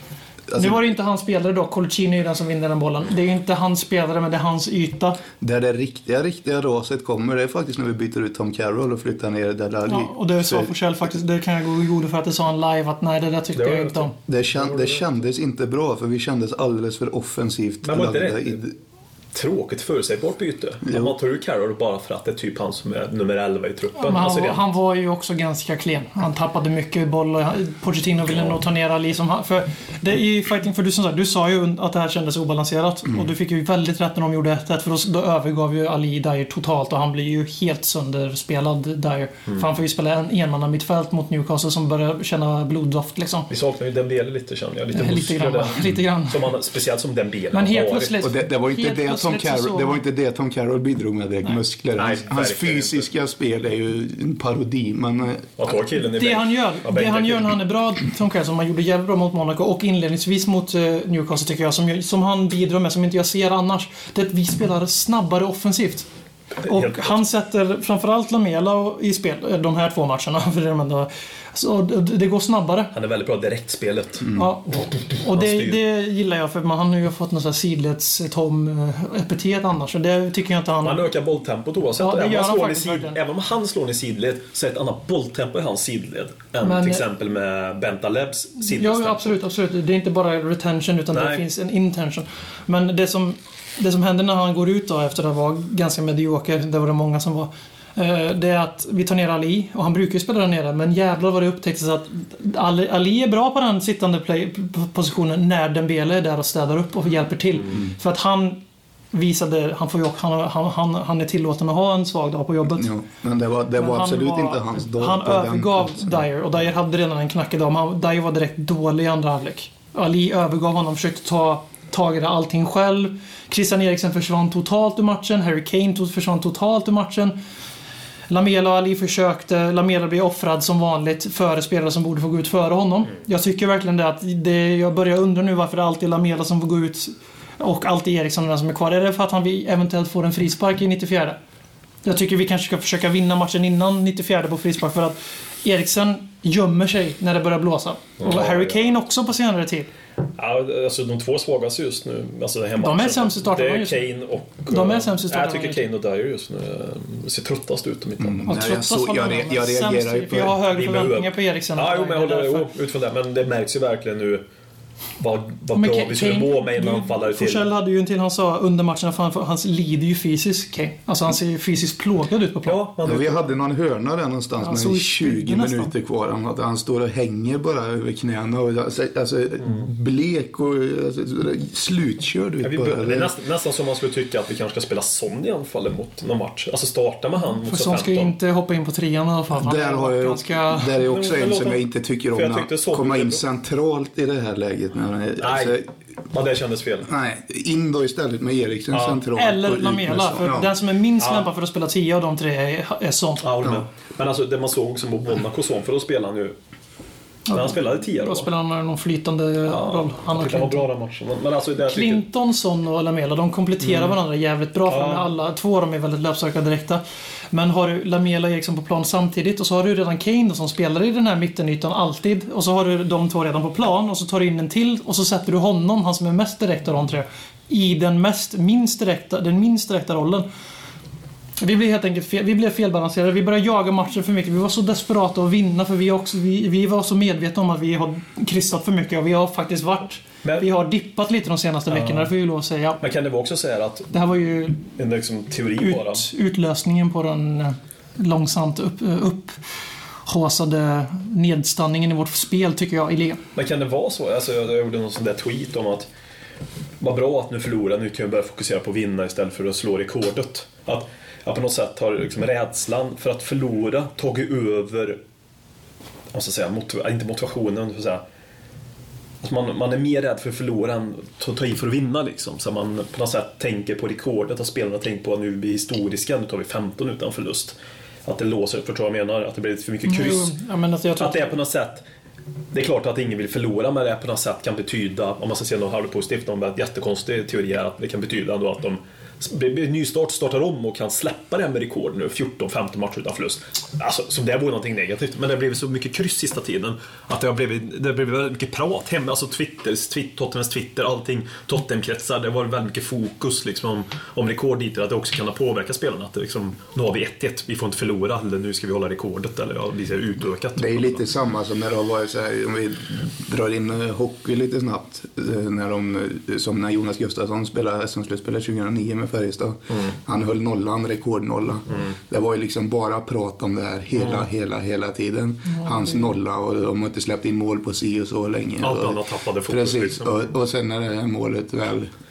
Alltså- nu var det ju inte hans spelare då. Colicini är ju den som vinner den bollen. Det är ju inte hans spelare, men det är hans yta. Där det riktiga, riktiga raset kommer, det är faktiskt när vi byter ut Tom Carroll och flyttar ner Dele Alli. Ja, och det sa Så Forsell faktiskt, det kan jag gå i godo för att det sa han live att nej, det där tyckte Det var jag rätt. inte om. det, kän, det kändes inte bra, för vi kändes alldeles för offensivt Men var inte lagda det- i- Tråkigt förutsägbart byte. Jo. Om man tar ur Carroll bara för att det är typ han som är nummer 11 i truppen. Men han, alltså, det, var, han var ju också ganska klen. Han tappade mycket boll och han- Pochettino ville nog ta ner Ali som han, för det är ju fighting för du som sagt, du sa ju att det här kändes obalanserat Mm. och du fick ju väldigt rätt när de gjorde 1 för då, då övergav ju Ali Dyer totalt och han blir ju helt sönderspelad Dyer. Mm. För han får ju spela en enmanna mittfält mot Newcastle som börjar känna bloddoft liksom. Vi saknar ju Dembele lite känner jag. Lite Eh, Lite muskler grann, där. lite grann. Som han, speciellt som Dembele Men helt har varit. plötsligt. Och det, det, var inte helt det, Tom plötsligt så Carroll, såg det var man- inte det Tom Carroll bidrog med direkt, muskler. Nej, Hans, hans verkligen fysiska spel är ju en parodi, men eh, Att ha killen i Det bänk- han gör, Ja, det bänk- han gör när han är bra, Tom Carroll, som han gjorde jävligt bra mot Monaco och inledningsvis mot eh, Newcastle tycker jag, som, som han bidrar med, som inte jag ser annars, det är att vi spelar snabbare offensivt. Och Helt klart. han sätter framförallt Lamela och- i spel, eh, de här två matcherna. För det, är de Alltså, ändå, så det det går snabbare. Han är väldigt bra i direktspelet. Ja. Och det, Mm. styr. det gillar jag, för man, han har ju fått något sånt här eh, sidleds-Tom-epitet annars. Och det tycker jag inte han... Han ökar bolltempot oavsett. Mm. Ja, det även, gör han om slår i faktiskt sid, verkligen. även om han slår i sidled så är det ett annat bolltempo i hans sidled. Än Men- eh, till exempel med Bentalebs sidledstempo. Ja, absolut, absolut. Det är inte bara retention utan det Nej. finns en intention. Men det som, det som händer när han går ut då efter att vara ganska medioker, det var det många som var. eh, Det är att vi tar ner Ali och han brukar ju spela där nere men jävlar vad det upptäcktes att Ali, Ali är bra på den sittande play, positionen när Dembele är där och städar upp och hjälper till. För att han visade, han, får ju, han, han, han, han är tillåten att ha en svag dag på jobbet. ja, men det var, det Men var han absolut var- inte hans dag. Han på den övergav platsen. Dyer och Dyer hade redan en knackig dag. men han- Dyer var direkt dålig i andra halvlek. Ali övergav honom, försökte ta tag i det allting själv. Christian Eriksen försvann totalt ur matchen. Harry Kane to- försvann totalt ur matchen. Lamela och Ali försökte. Lamela blev offrad som vanligt före spelare som borde få gå ut före honom. Jag tycker verkligen det att det, jag börjar undra nu varför det alltid är Lamela som får gå ut Och alltid Eriksson den som är kvar. Är det för att han vi- eventuellt får en frispark i 94? Jag tycker vi kanske ska försöka vinna matchen innan 94 på frispark för att Eriksen gömmer sig när det börjar blåsa. Och Ja, Harry ja. Kane också på senare tid. Ja, alltså de två svagaste just nu. Alltså den här De är matchen. sämst i starten Det är just nu. Kane och... eh, De är sämst i starten Jag just nu. tycker Kane och Dyer just nu eh, ser tröttast ut i mitten. Mm. Och Nej, jag tröttast såg- håller jag han re- med. jag Sämst reagerar ju för Jag har på- högre Vi behöver- förväntningar på Eriksen. Ja, jo, men jag Det är håller därför. jo, utifrån det. Men det märks ju verkligen nu vad, vad Men bra Kane- vi skulle må med en Kane- anfallare Forsell till. hade ju en till han sa under matchen att han, han lider ju fysiskt Kane. Alltså han ser ju fysiskt plågad ut på plan. Ja, Ja, han, vi hade någon hörna där någonstans Ja, med så i 20 springen nästan. minuter kvar. Han, hade- han står och hänger bara över knäna. Och, alltså, alltså, Blek och alltså, slutkörd ja, ut vi, bara. bör- det är nästan, nästan som man skulle tycka att vi kanske ska spela Son i anfallet mot någon match. Alltså starta med han För mot som ska ju 15. inte hoppa in på trean i alla fall. Han Där, har jag, ganska... där är också Men- men en låt som han- jag inte tycker om. för jag när tyckte han så- Komma in centralt i det här läget. När han, är- alltså, Nej, ja, det kändes fel. nej, in då istället med Eriksen centralt. och Eller ut med Lamela. Son. För Ja. den som är minst lämpad för att spela 10 av de tre är, är Son. Ja, håller med. Men alltså det man såg som mot Monaco Son, för då spelade han ju... När han spelade 10 Då då. spelar han någon flytande roll. Han och Titta vad Clinton. bra den matchen var. Men alltså, det jag tycker- Clinton, Son och Lamela, de kompletterar varandra jävligt bra. För Mm. Ja. de är alla, två av dem är väldigt löpsökare direkta. Men har du Lamela och Eriksson på plan samtidigt och så har du redan Kane då, som spelar i den här mittenytan alltid. Och så har du de två redan på plan och så tar du in en till och så sätter du honom, han som är mest direkt av de tre, i den, mest, minst direkta, den minst direkta rollen. Vi blev helt enkelt fel, vi blev felbalanserade. Vi började jaga matchen för mycket. Vi var så desperata att vinna för vi, är också, vi, vi var så medvetna om att vi har kryssat för mycket och vi har faktiskt varit... Men- vi har dippat lite de senaste veckorna, det får vi ju lov att säga. Men kan det vara också så här att Det här var ju en liksom, teori bara? ut, utlösningen på den eh, långsamt upp, eh, upphaussade nedstanningen i vårt spel, tycker jag, i ligan. Men kan det vara så? Alltså, jag jag gjorde någon sån där tweet om att vad bra att nu förlorar, nu kan vi börja fokusera på att vinna istället för att slå rekordet. Att, att på något sätt har liksom rädslan för att förlora tagit över, vad ska jag säga, motiv- inte motivationen, så att säga. Att man, man är mer rädd för att förlora än att ta i för att vinna liksom. Så man på något sätt tänker på rekordet, att spelarna tänker på att nu är vi historiska, nu tar vi 15 utan förlust. Att det låser, förstår du vad jag menar? Att det blir lite för Mm. mycket kryss. Ja, men alltså, jag tror Att det är på något sätt det är klart att ingen vill förlora men det är på något sätt kan betyda, om man ska säga något halvpositivt, om det är en jättekonstig teori är att det kan betyda ändå att de det blir nystart, startar om och kan släppa det här med rekord nu, 14-15 matcher utan förlust. Alltså, som det vore någonting negativt. Men det har blivit så mycket kryss sista tiden. Att det har blivit, det har blivit väldigt mycket prat hemma, alltså Twitters, twitt, Tottenhams Twitter, allting. Tottenhamkretsar, det har varit väldigt mycket fokus liksom, om, om rekord dit, att det också kan ha påverkat spelarna. Att det liksom, nu har vi 1-1, vi får inte förlora, eller nu ska vi hålla rekordet, eller ja, lite utökat. Det är ju lite samma som när det har varit så här, om vi drar in eh, hockey lite snabbt, eh, när de, eh, som när Jonas Gustafsson spelade SM-slutspelet 2009 med Färjestad. Mm. Han höll nollan, rekordnolla. Det var ju liksom bara prat om det här hela, Mm. hela, hela tiden. Hans nolla och de har inte släppt in mål på si och så länge. Allt Och- annat tappade fokus, Precis, liksom. och, och sen när det här målet väl